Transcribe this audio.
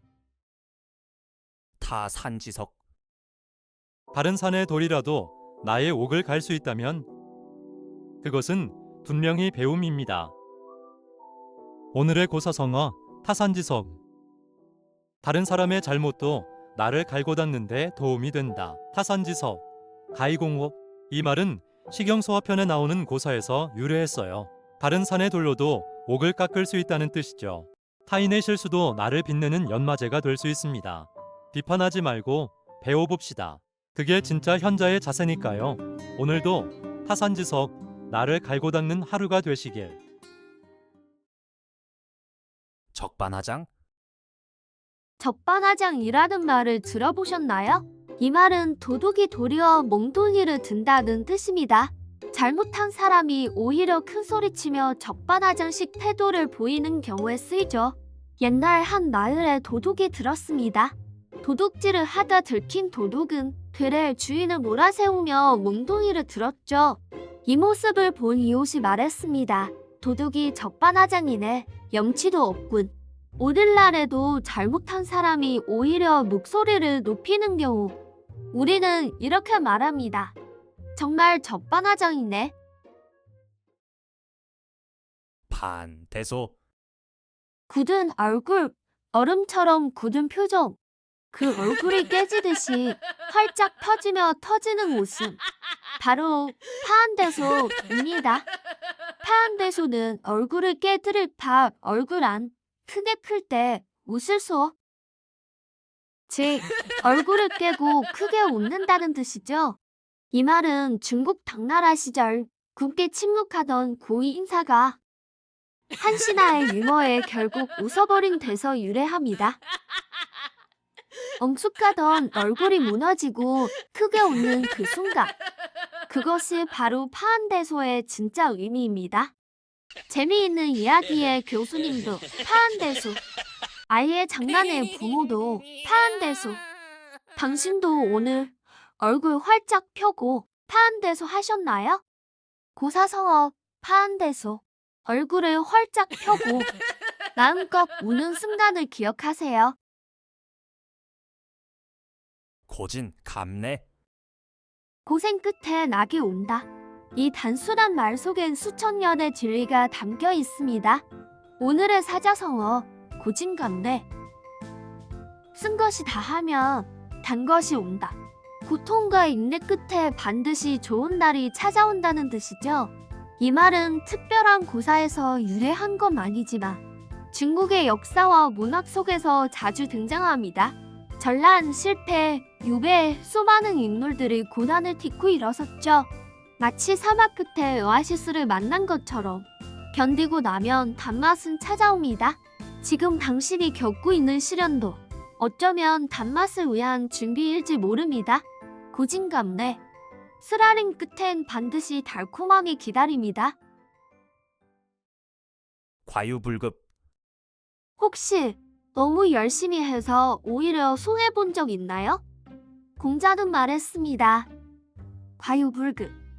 타산지석 다른 산의 돌이라도 나의 옥을 갈 수 있다면 그것은 분명히 배움입니다. 오늘의 고사성어 타산지석 다른 사람의 잘못도 나를 갈고 닦는데 도움이 된다. 타산지석 가이공옥 이 말은 식용소화편에 나오는 고사에서 유래했어요. 다른 산의 돌로도 옥을 깎을 수 있다는 뜻이죠. 타인의 실수도 나를 빛내는 연마제가 될 수 있습니다. 비판하지 말고 배워봅시다. 그게 진짜 현자의 자세니까요. 오늘도 타산지석 나를 갈고 닦는 하루가 되시길. 적반하장 적반하장이라는 말을 들어보셨나요? 이 말은 도둑이 도리어 몽둥이를 든다는 뜻입니다. 잘못한 사람이 오히려 큰 소리치며 적반하장식 태도를 보이는 경우에 쓰이죠. 옛날 한 마을에 도둑이 들었습니다. 도둑질을 하다 들킨 도둑은 되레 주인을 몰아세우며 몽둥이를 들었죠. 이 모습을 본 이웃이 말했습니다. 도둑이 적반하장이네. 염치도 없군. 오늘날에도 잘못한 사람이 오히려 목소리를 높이는 경우 우리는 이렇게 말합니다. 정말 적반하장이네. 반대소 굳은 얼굴, 얼음처럼 굳은 표정. 그 얼굴이 깨지듯이 활짝 펴지며 터지는 웃음. 바로 파한대소입니다. 파한대소는 얼굴을 깨뜨릴 밥, 얼굴 안 크게 클 때 웃을 소. 즉, 얼굴을 깨고 크게 웃는다는 뜻이죠. 이 말은 중국 당나라 시절 굵게 침묵하던 고위 인사가 한 신하의 유머에 결국 웃어버린 데서 유래합니다. 엄숙하던 얼굴이 무너지고 크게 웃는 그 순간. 그것이 바로 파한대소의 진짜 의미입니다. 재미있는 이야기의 교수님도 파한대소. 아이의 장난의 부모도 파한대소. 당신도 오늘 얼굴 활짝 펴고 파한대소 하셨나요? 고사성어 파한대소. 얼굴을 활짝 펴고 마음껏 우는 순간을 기억하세요. 고진 감내 고생 끝에 낙이 온다. 이 단순한 말 속엔 수천 년의 진리가 담겨 있습니다. 오늘의 사자성어 고진감래 쓴 것이 다하면 단 것이 온다. 고통과 인내 끝에 반드시 좋은 날이 찾아온다는 뜻이죠. 이 말은 특별한 고사에서 유래한 건 아니지만 중국의 역사와 문학 속에서 자주 등장합니다. 전란, 실패, 유배, 수많은 인물들이 고난을 딛고 일어섰죠. 마치 사막 끝에 오아시스를 만난 것처럼 견디고 나면 단맛은 찾아옵니다. 지금 당신이 겪고 있는 시련도 어쩌면 단맛을 위한 준비일지 모릅니다. 고진감래 쓰라린 끝엔 반드시 달콤함이 기다립니다. 과유불급 혹시 너무 열심히 해서 오히려 손해본 적 있나요? 공자는 말했습니다. 과유불급.